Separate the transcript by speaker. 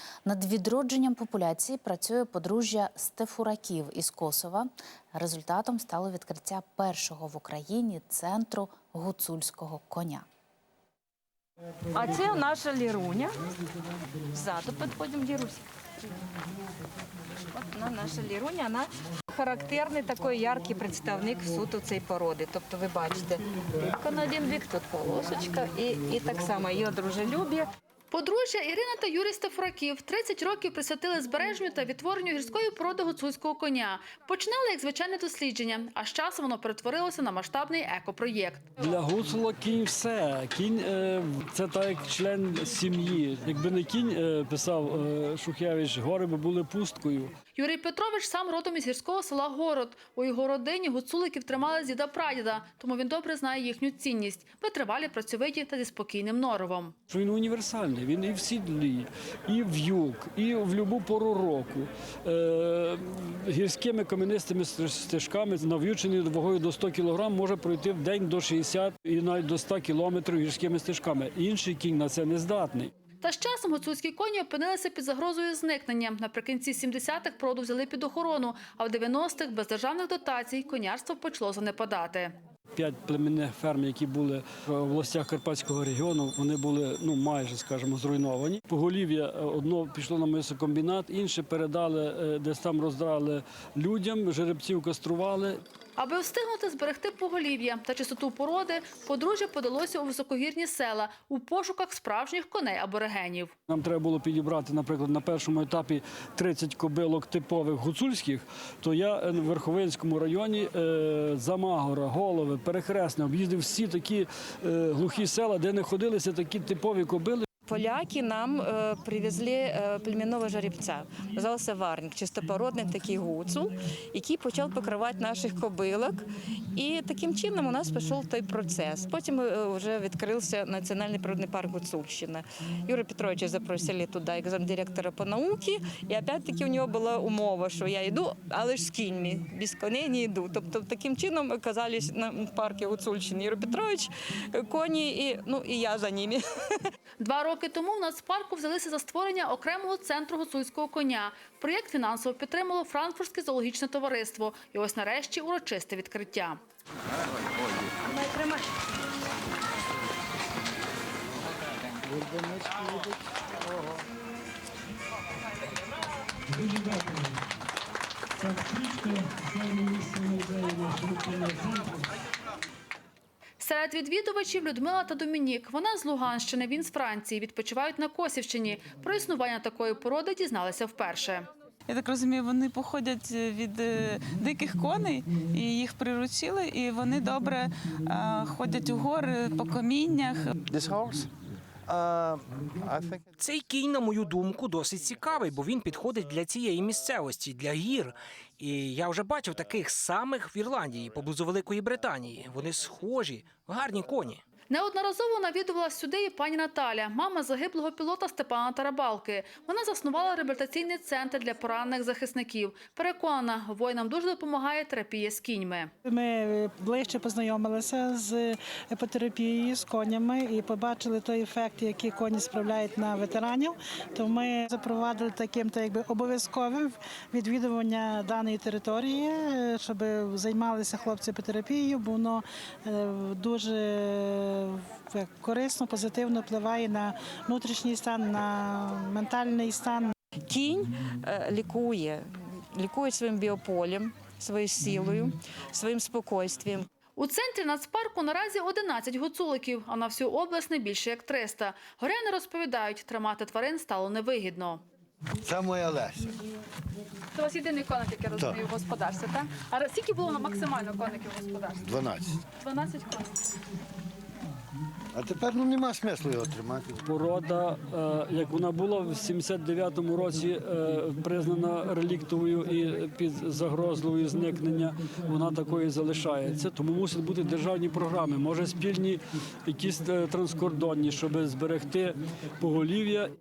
Speaker 1: Над відродженням популяції працює подружжя Стефураків із Косова. Результатом стало відкриття першого в Україні центру гуцульського коня.
Speaker 2: А це наша ліруня. Ззаду підходимо Лірусь. От вона наша ліруня, вона характерний такий яркий представник суто цієї породи. Тобто ви бачите, на один вік, тут полосочка і, і так само її дружелюб'я.
Speaker 3: Подружжя Ірина та Юрій Стафураків 30 років присвятили збереженню та відтворенню гірської породи гуцульського коня. Починали як звичайне дослідження, а з часом воно перетворилося на масштабний екопроєкт.
Speaker 4: Для гуцула кінь все. Кінь е, це так як член сім'ї. Якби не кінь, е, писав е, Шухевич, гори би були пусткою.
Speaker 3: Юрій Петрович сам родом із гірського села Город. У його родині гуцуликів тримали діда прадіда, тому він добре знає їхню цінність. Витривалі, працьовиті та зі спокійним норовом.
Speaker 4: Він універсальний. Він і в сідлі, і в юг, і в будь-яку пору року. Е, гірськими кам'янистими стежками, нав'ючений вагою до 100 кг, може пройти в день до 60 і навіть до 100 кілометрів гірськими стежками. Інший кінь на це не здатний.
Speaker 3: Та з часом гуцульські коні опинилися під загрозою зникнення. Наприкінці 70-х породу взяли під охорону, а в 90-х без державних дотацій конярство почало занепадати.
Speaker 4: П'ять племенних ферм, які були в областях Карпатського регіону, вони були ну майже, скажімо, зруйновані. Поголів'я е, одно пішло на мисокомбінат, інше передали е, десь там роздрали людям, жеребців кастрували.
Speaker 3: Аби встигнути зберегти поголів'я та чистоту породи, подружжя подалося у високогірні села у пошуках справжніх коней аборигенів.
Speaker 4: Нам треба було підібрати, наприклад, на першому етапі 30 кобилок типових гуцульських. То я е, в Верховинському районі е, Замагора, Голови, Перехресне об'їздив всі такі е, глухі села, де не ходилися такі типові кобили.
Speaker 2: Поляки нам е, привезли е, племінного жеребця. Називався Варник, чистопородний такий гуцул, який почав покривати наших кобилок. І таким чином у нас пішов той процес. Потім е, вже відкрився Національний природний парк Гуцульщина. Юра Петровича запросили туди як замдиректора по науці. І опять-таки у нього була умова, що я йду, але ж з кіньми, без коней не йду. Тобто таким чином оказались на парку Гуцульщини Юра Петрович, коні і, ну, і я за ними.
Speaker 3: Два роки тому в нацпарку взялися за створення окремого центру гуцульського коня. Проєкт фінансово підтримало Франкфуртське зоологічне товариство. І ось нарешті урочисте відкриття. Серед відвідувачів Людмила та Домінік. Вона з Луганщини, він з Франції. Відпочивають на Косівщині. Про існування такої породи дізналися вперше.
Speaker 5: Я так розумію, вони походять від е, диких коней і їх приручили, і вони добре е, ходять у гори по каміннях.
Speaker 6: Uh,
Speaker 7: Цей кінь, на мою думку, досить цікавий, бо він підходить для цієї місцевості, для гір. І я вже бачив таких самих в Ірландії, поблизу Великої Британії. Вони схожі, гарні коні.
Speaker 3: Неодноразово навідувала сюди і пані Наталя, мама загиблого пілота Степана Тарабалки. Вона заснувала реабілітаційний центр для поранених захисників. Переконана, воїнам дуже допомагає терапія з кіньми.
Speaker 8: Ми ближче познайомилися з епотерапією, з конями і побачили той ефект, який коні справляють на ветеранів. То ми запровадили таким та якби обов'язковим відвідування даної території, щоб займалися хлопці епотерапією, бо воно е, дуже е, корисно, позитивно впливає на внутрішній стан, на ментальний стан.
Speaker 2: Кінь е, лікує, лікує своїм біополем, своєю силою, своїм спокійствием.
Speaker 3: У центрі нацпарку наразі 11 гуцуликів, а на всю область не більше як 300. Горяни розповідають, тримати тварин стало невигідно.
Speaker 9: Це моя Леся.
Speaker 3: Це у вас єдиний коник, який
Speaker 9: розумію,
Speaker 3: в господарстві, так? А скільки було на максимально коників в господарстві?
Speaker 9: 12.
Speaker 3: 12 коників.
Speaker 9: А тепер ну нема смислу його тримати.
Speaker 4: Порода, е, як вона була в 79-му році е, признана реліктовою і під загрозливою зникнення, вона такою залишається. Тому мусять бути державні програми, може спільні якісь е, транскордонні, щоб зберегти поголів'я.